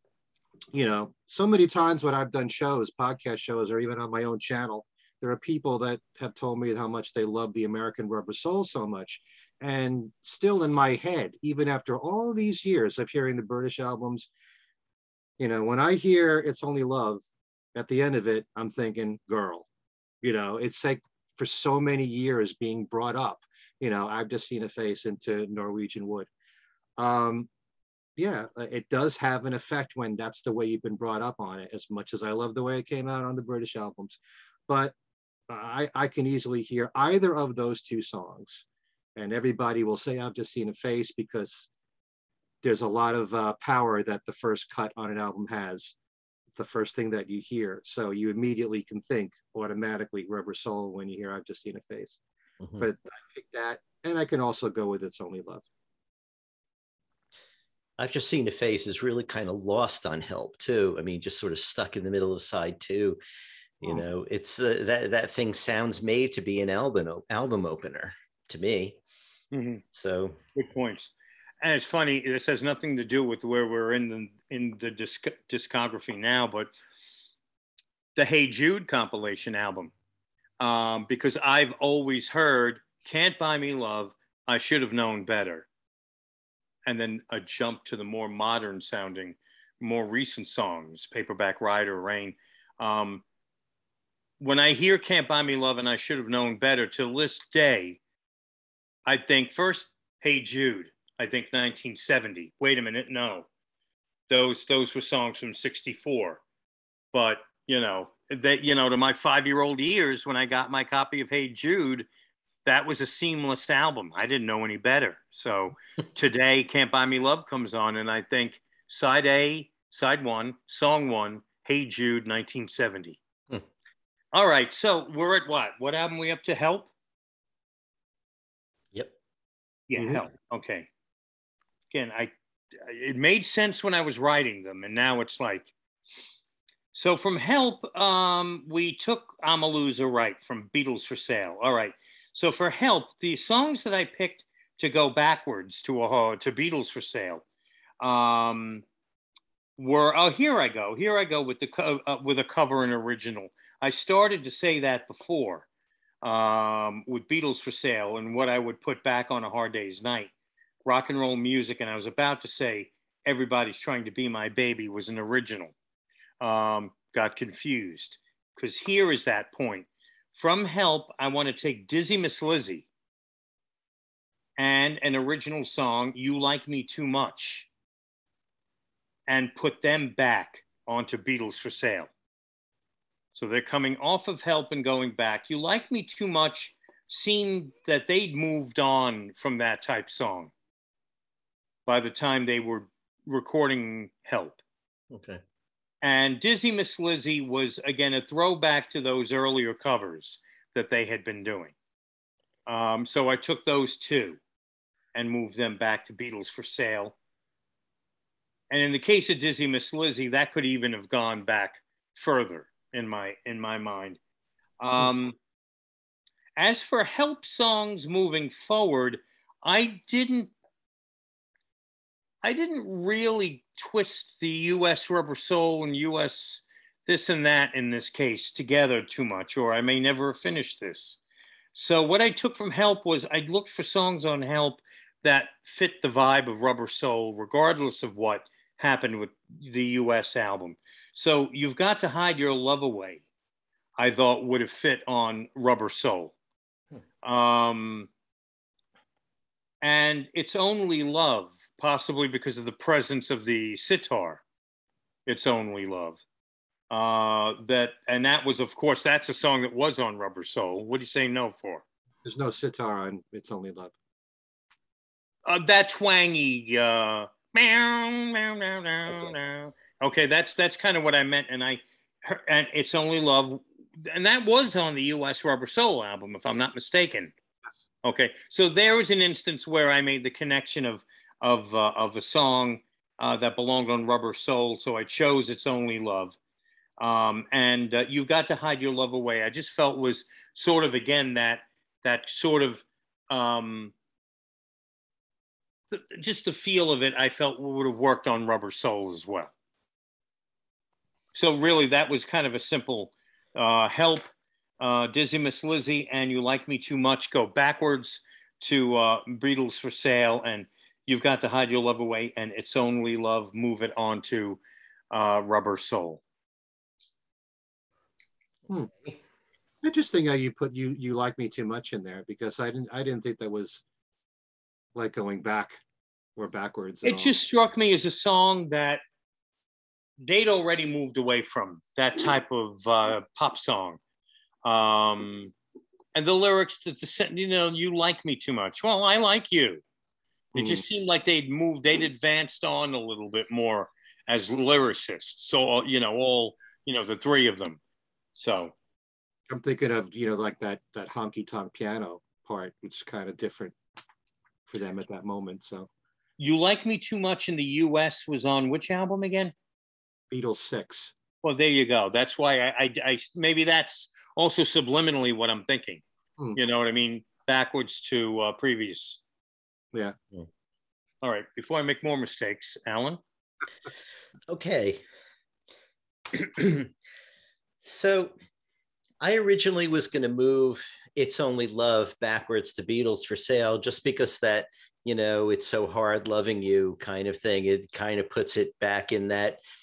you know, so many times when I've done shows, podcast shows, or even on my own channel, there are people that have told me how much they love the American Rubber Soul so much. And still in my head, even after all these years of hearing the British albums, you know, when I hear it's only love at the end of it, I'm thinking girl. You know, it's like for so many years being brought up. You know, I've just seen a face into Norwegian wood. Um, yeah, uh, it does have an effect when that's the way you've been brought up on it, as much as I love the way it came out on the British albums. But I, I can easily hear either of those two songs. And everybody will say, I've just seen a face because there's a lot of uh, power that the first cut on an album has the first thing that you hear so you immediately can think automatically rubber soul when you hear i've just seen a face mm-hmm. but I picked that, and I can also go with "It's Only Love." I've just seen the face is really kind of lost on help too. I mean, just sort of stuck in the middle of side two. You oh. know, it's uh, that that thing sounds made to be an album album opener to me. Mm-hmm. So good points. And it's funny. This has nothing to do with where we're in the in the disc- discography now, but the Hey Jude compilation album, um, because I've always heard "Can't Buy Me Love." I should have known better and then a jump to the more modern sounding, more recent songs, Paperback Writer, Rain. Um, when I hear Can't Buy Me Love and I should have known better to this day, I think first, Hey Jude, I think 1970. Wait a minute, no. Those those were songs from 64. But, you know, that you know, to my five-year-old ears, when I got my copy of Hey Jude, that was a seamless album. I didn't know any better. So today, Can't Buy Me Love comes on, and I think side A, side one, song one, Hey Jude, 1970. Hmm. All right. So we're at what? What album we up to? Help? Yep. Yeah, mm-hmm. Help. Okay. Again, I it made sense when I was writing them, and now it's like. So from Help, um, we took I'm a Loser right from Beatles for Sale. All right. So for help, the songs that I picked to go backwards to a to Beatles for sale um, were oh here I go here I go with the uh, with a cover and original. I started to say that before um, with Beatles for sale and what I would put back on a hard day's night, rock and roll music, and I was about to say everybody's trying to be my baby was an original. Um, got confused because here is that point from Help, I want to take Dizzy Miss Lizzy and an original song, You Like Me Too Much, and put them back onto Beatles for Sale. So they're coming off of Help and going back. You Like Me Too Much seemed that they'd moved on from that type song by the time they were recording Help. Okay. And Dizzy Miss Lizzy was, again, a throwback to those earlier covers that they had been doing. Um, so I took those two and moved them back to Beatles for sale. And in the case of Dizzy Miss Lizzy, that could even have gone back further in my in my mind. Um, as for help songs moving forward, I didn't I didn't really twist the US rubber soul and US this and that in this case together too much, or I may never finish this. So what I took from Help was I looked for songs on Help that fit the vibe of Rubber Soul, regardless of what happened with the US album. So you've got to hide your love away. I thought would have fit on Rubber Soul. Hmm. Um, and it's only love, possibly because of the presence of the sitar. It's only love. Uh, that and that was, of course, that's a song that was on Rubber Soul. What do you say no for? There's no sitar on It's Only Love. Uh, that twangy. Uh, meow, meow, meow, meow, meow. Okay, that's that's kind of what I meant, and I and It's Only Love, and that was on the U.S. Rubber Soul album, if I'm not mistaken. Okay, so there was an instance where I made the connection of of uh, of a song uh, that belonged on Rubber Soul, so I chose It's Only Love. Um, and uh, you've got to hide your love away. I just felt was sort of again that that sort of um, th- just the feel of it. I felt would have worked on Rubber Soul as well. So really, that was kind of a simple uh, help uh, Dizzy Miss Lizzy and You Like Me Too Much go backwards to uh, Beatles for Sale and You've Got to Hide Your Love Away and It's Only Love, move it on to uh, Rubber Soul. Hmm. Interesting how you put you you like me too much in there because I didn't I didn't think that was like going back or backwards. It just struck me as a song that they'd already moved away from that type of uh, pop song. Um, and the lyrics to the you know, you like me too much. Well, I like you. It just hmm. seemed like they'd moved, they'd advanced on a little bit more as lyricists. So, you know, all, you know, the three of them. So I'm thinking of, you know, like that, that honky tonk piano part, which is kind of different for them at that moment. So You Like Me Too Much in the US was on which album again? Beatles six. Well, there you go. That's why I, I, I maybe that's also subliminally what I'm thinking. Hmm. You know what I mean? Backwards to uh, previous. Yeah. All right. Before I make more mistakes, Alan. Okay. so I originally was going to move It's Only Love backwards to Beatles for Sale just because that, you know, it's so hard loving you kind of thing. It kind of puts it back in that,